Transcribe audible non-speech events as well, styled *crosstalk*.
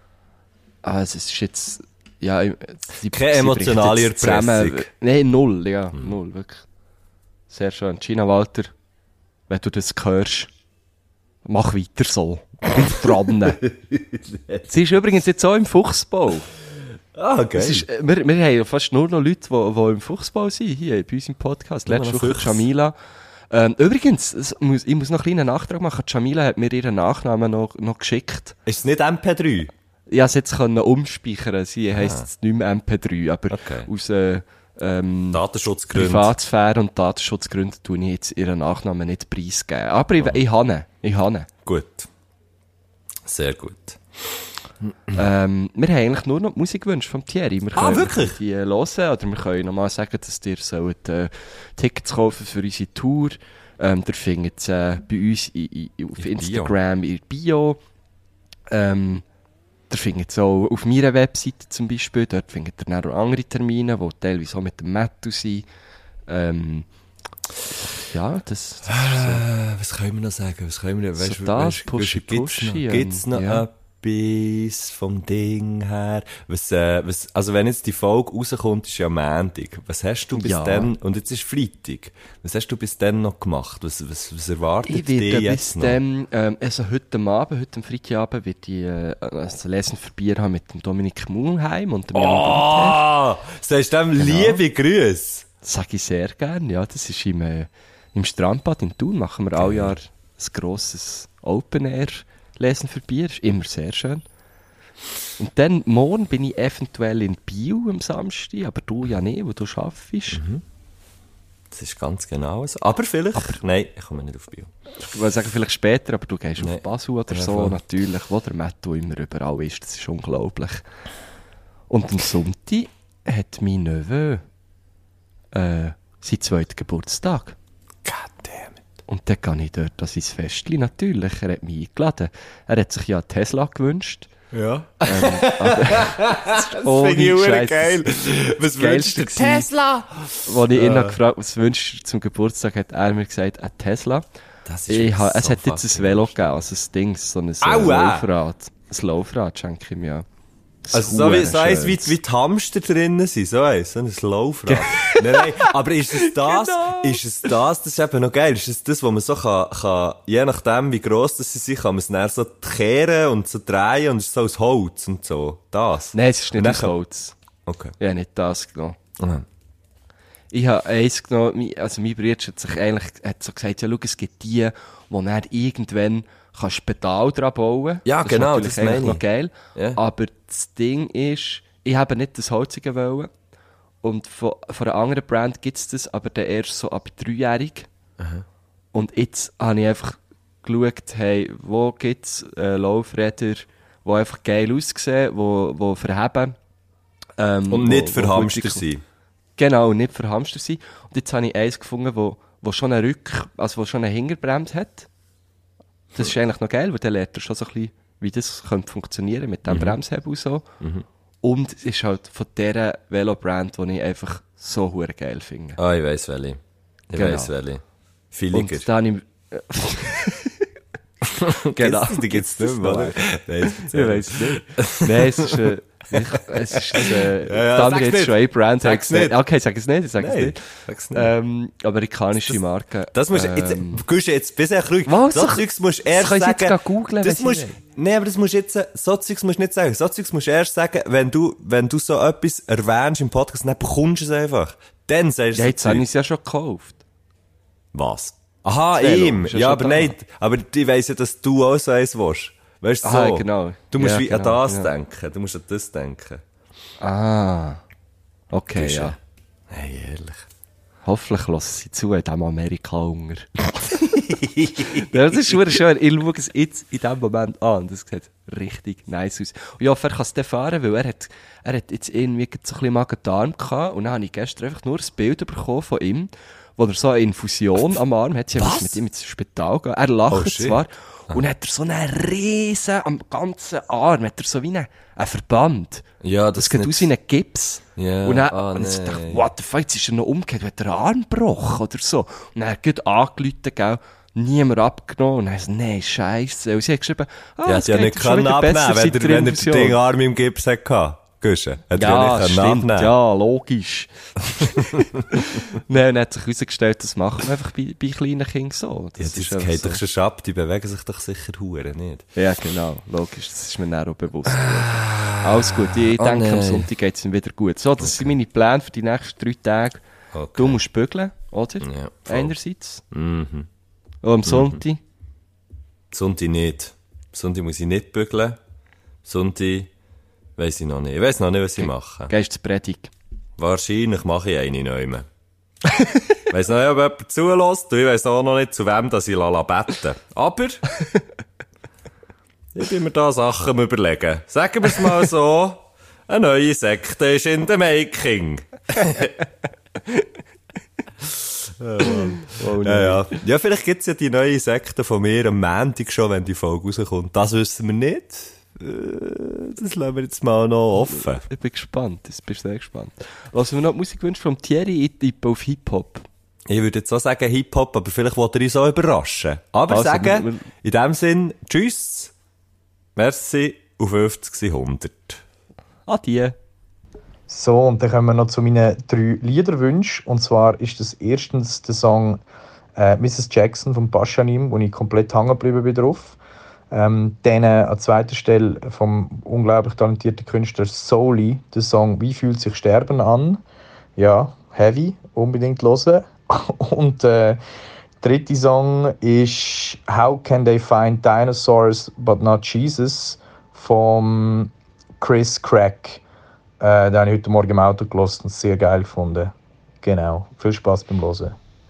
ah, es ist jetzt, ja, sie, Keine sie emotionale jetzt. Erpressung. Nein, null, ja, null, wirklich. Sehr schön. Gina Walter, wenn du das hörst, mach weiter so. Bleib dran. *laughs* sie ist übrigens jetzt auch im Fuchsbau. Ah, okay. Ist, äh, wir, wir haben ja fast nur noch Leute, die, die im Fuchsbau sind, hier bei uns im Podcast. Letzte Woche Füchse. Jamila. Ähm, übrigens, muss, ich muss noch einen kleinen Nachtrag machen. Jamila hat mir ihren Nachnamen noch, noch geschickt. ist es nicht MP3? Ich konnte es jetzt können umspeichern. Sie heisst jetzt nicht mehr MP3, aber Okay. aus äh, ähm, Datenschutzgründe. Privatsphäre und Datenschutzgründen tue ich jetzt ihren Nachnamen nicht preisgeben. Aber ich, ich habe ihn. Ich habe ihn. Gut. Sehr gut. Ähm, wir haben eigentlich nur noch die Musikwünsche vom Thierry. Wir Ah, können, wirklich? Wir können die hören oder wir können nochmal sagen, dass ihr sollt, äh, Tickets kaufen für unsere Tour. Ähm, ihr findet es äh, bei uns i, i, auf In Bio. Instagram in der Bio. Ähm, ihr findet es auch auf meiner Webseite zum Beispiel. Dort findet ihr dann auch andere Termine, die teilweise auch mit dem Mattu sind. Ähm, ja, das, das Äh, was können wir noch sagen? Was können wir noch, So weißt, das, weißt, Pushy, weißt, gibt's noch, Pushy, gibt's ähm, noch ja. etwas vom Ding her? Was, äh, was, also wenn jetzt die Folge rauskommt, ist ja Montag. Was hast du bis Ja. dann, und jetzt ist Freitag, was hast du bis dann noch gemacht? Was, was, was erwartet Ich dich jetzt bis noch? dann, ähm, also heute Abend, heute am Freitagabend, wird ich äh, ein Lesen für Bier haben mit dem Dominik Mulheim und dem Jan. Oh! Sagst du dem Genau. liebe Grüße? Sag ich sehr gern, ja. Das ist im, äh, im Strandbad in Thun, machen wir all Jahr ein grosses Open-Air-Lesen für Bier. Ist immer sehr schön. Und dann, morgen bin ich eventuell in Bio am Samstag, aber du ja nicht, wo du arbeitest. Das ist ganz genau so. Aber vielleicht, nein, ich komme nicht auf Bio. Ich würde sagen, vielleicht später, aber du gehst Nee. auf Basel oder Ja, so, voll. natürlich, wo der Matto immer überall ist. Das ist unglaublich. Und am Sonntag hat mein Neveu äh, seinen zweiten Geburtstag. Goddammit. Und dann gehe ich dort an sein Festli, natürlich. Er hat mich eingeladen. Er hat sich ja einen Tesla gewünscht. Ja. *laughs* das Das *laughs* finde ich hure geil. Was wünschst du? gewesen. Tesla! Als ich ihn noch gefragt was wünschst du zum Geburtstag, hat er mir gesagt, ein Tesla. Das Ich ha, es so hat jetzt ein Velo gegeben, also ein Ding, so ein! Laufrad. Ein Laufrad schenke ich mir ja. Also so wie, ist so eins, wie, wie die Hamster drinnen sind, so eins, so ein Laufrad. *laughs* nein, nein, aber ist es das, ist es das, das ist eben noch geil, ist es das, wo man so kann, kann je nachdem, wie gross das sie sind, kann man es dann so kehren und so drehen und es ist so aus Holz und so. Das. Nein, es ist nicht aus Holz. Okay. Habe nicht das genommen. Mhm. Ich habe eins genommen, also mein Bruder hat sich eigentlich hat so gesagt, ja, schau, es gibt die, wo dann irgendwann kannst Pedal dran bauen. Ja, das genau, ist das ich. noch geil. Ja. Aber das Ding ist, ich habe nicht das Holzige wollen. Und von, von einer anderen Brand gibt es das, aber dann erst so ab dreijährig. Und jetzt habe ich einfach geschaut, hey, wo gibt es äh, Laufräder, die einfach geil aussehen, wo, wo verheben. Ähm, Und wo- nicht wo für gut Hamster die- sein. Genau, nicht für Hamster sein. Und jetzt habe ich eins gefunden, wo, wo schon eine Rück-, also wo schon eine Hinterbremse hat. Das ist eigentlich noch geil, weil dann lernt er schon so ein bisschen, wie das könnte funktionieren mit dem Bremshebel und so. Und es ist halt von dieser Velo-Brand, die ich einfach so hure geil finde. Ah, ich weiss welche. Ich Genau. weiss welche. Villiger. Und da habe ich... *laughs* genau. Die, die gibt's nicht mehr, oder? Nein, Ich weiß nicht. Nein, es ist, äh, ich, es ist, äh, *laughs* Ja, ja, sag's jetzt nicht. schon eine Brand. Sag's nicht. Okay, sag es nicht, ich sag es Nein, nicht. sag's nicht. Ähm, amerikanische Marke. Das musst du, ähm, jetzt, gehst du jetzt bisher ruhig. Was? So Zeugs musst du Das erst Sie sagen. jetzt googlen, das musst, nee, aber das musst du jetzt, so Zeugs musst du nicht sagen. So Zeugs musst du erst sagen, wenn du, wenn du so etwas erwähnst im Podcast, dann bekommst du es einfach. Dann sagst du Ja, jetzt habe ich es ja schon gekauft. Was? Aha, Das ihm. ja aber nein, aber ich weiss ja, dass du auch so eins willst. Weißt du, so. Aha, genau. Du musst Ja, wie an genau, das ja. denken. Du musst an das denken. Ah. Okay, Ist ja. Hey, ehrlich. Hoffentlich lassen sie zu in diesem Amerika-Hunger. *laughs* ja, das ist schon schön. Ich schaue es jetzt in diesem Moment an. und Das sieht richtig nice aus. Und hoffe, er kann es dann fahren, weil er hat, er hat jetzt irgendwie so ein bisschen Magen-Darm gehabt. Und dann habe ich gestern einfach nur ein Bild bekommen von ihm, wo er so eine Infusion am Arm hat. Sie haben mit ihm ins Spital gehen. Er lacht Oh, zwar. Und dann hat er so einen riesen, am ganzen Arm, hat er so wie einen, einen Verband. Ja, Das geht aus wie ein Gips. Ja, und dann, ah, und ich nein. dachte, what the fuck, jetzt ist er noch umgekehrt, hat er einen Arm gebrochen oder so. Und dann hat er angerufen, gell, niemand abgenommen. Und dann so, nee, scheisse. Und sie hat geschrieben, ah, Ja, hat ja nicht können abnehmen, besser wenn er, wenn er den Ding Arm im Gips hatte. Guschen. Hat ja Ja, stimmt, ja, logisch. *laughs* Nein, dann hat sich herausgestellt, das machen wir einfach bei, bei kleinen Kindern so. Ja, das ist geht einfach doch schon ab, die bewegen sich doch sicher hure nicht. Ja, genau, logisch, das ist mir dann auch bewusst. Alles gut, ich Oh denke, am nein. Sonntag geht es ihm wieder gut. So, das sind meine Pläne für die nächsten drei Tage. Okay. Du musst bügeln, oder? Ja, voll. Einerseits. Mhm. Und am Sonntag. Sonntag nicht. Sonntag muss ich nicht bügeln. Sonntag weiss ich noch nicht. Ich weiss noch nicht, was ich mache. Gehst du Predigt? Wahrscheinlich mache ich eine neu. Ich *laughs* weiss noch nicht, ob jemand zulässt. Ich weiss auch noch nicht, zu wem dass ich la beten Aber *laughs* ich bin mir da Sachen überlegen. Sagen wir es mal so. Eine neue Sekte ist in the making. *laughs* Oh, Ja, ja. ja, vielleicht gibt's ja die neue Sekte von mir am Montag schon, wenn die Folge rauskommt. Das wissen wir nicht. Das lassen wir jetzt mal noch offen. Ich bin gespannt, ich bin sehr gespannt. Was wir noch die Musik wünschen vom Thierry, ich tippe auf Hip-Hop. Ich würde jetzt auch sagen Hip-Hop, aber vielleicht wollte er uns auch überraschen. Aber Also, sagen, wir- wir- in dem Sinn, tschüss, merci, auf 50 sind 100. Adieu. So, und dann kommen wir noch zu meinen drei Liederwünschen. Und zwar ist das erstens der Song äh, Mrs. Jackson von Paschanim, wo ich komplett hängen geblieben bin drauf. Ähm, dann äh, an zweiter Stelle vom unglaublich talentierten Künstler Soli, der Song Wie fühlt sich Sterben an? Ja, heavy, unbedingt hören. *laughs* Und äh, der dritte Song ist How Can They Find Dinosaurs But Not Jesus von Chris Crack. Äh, den habe ich heute Morgen im Auto gelassen und sehr geil gefunden. Genau. Viel Spaß beim Hören.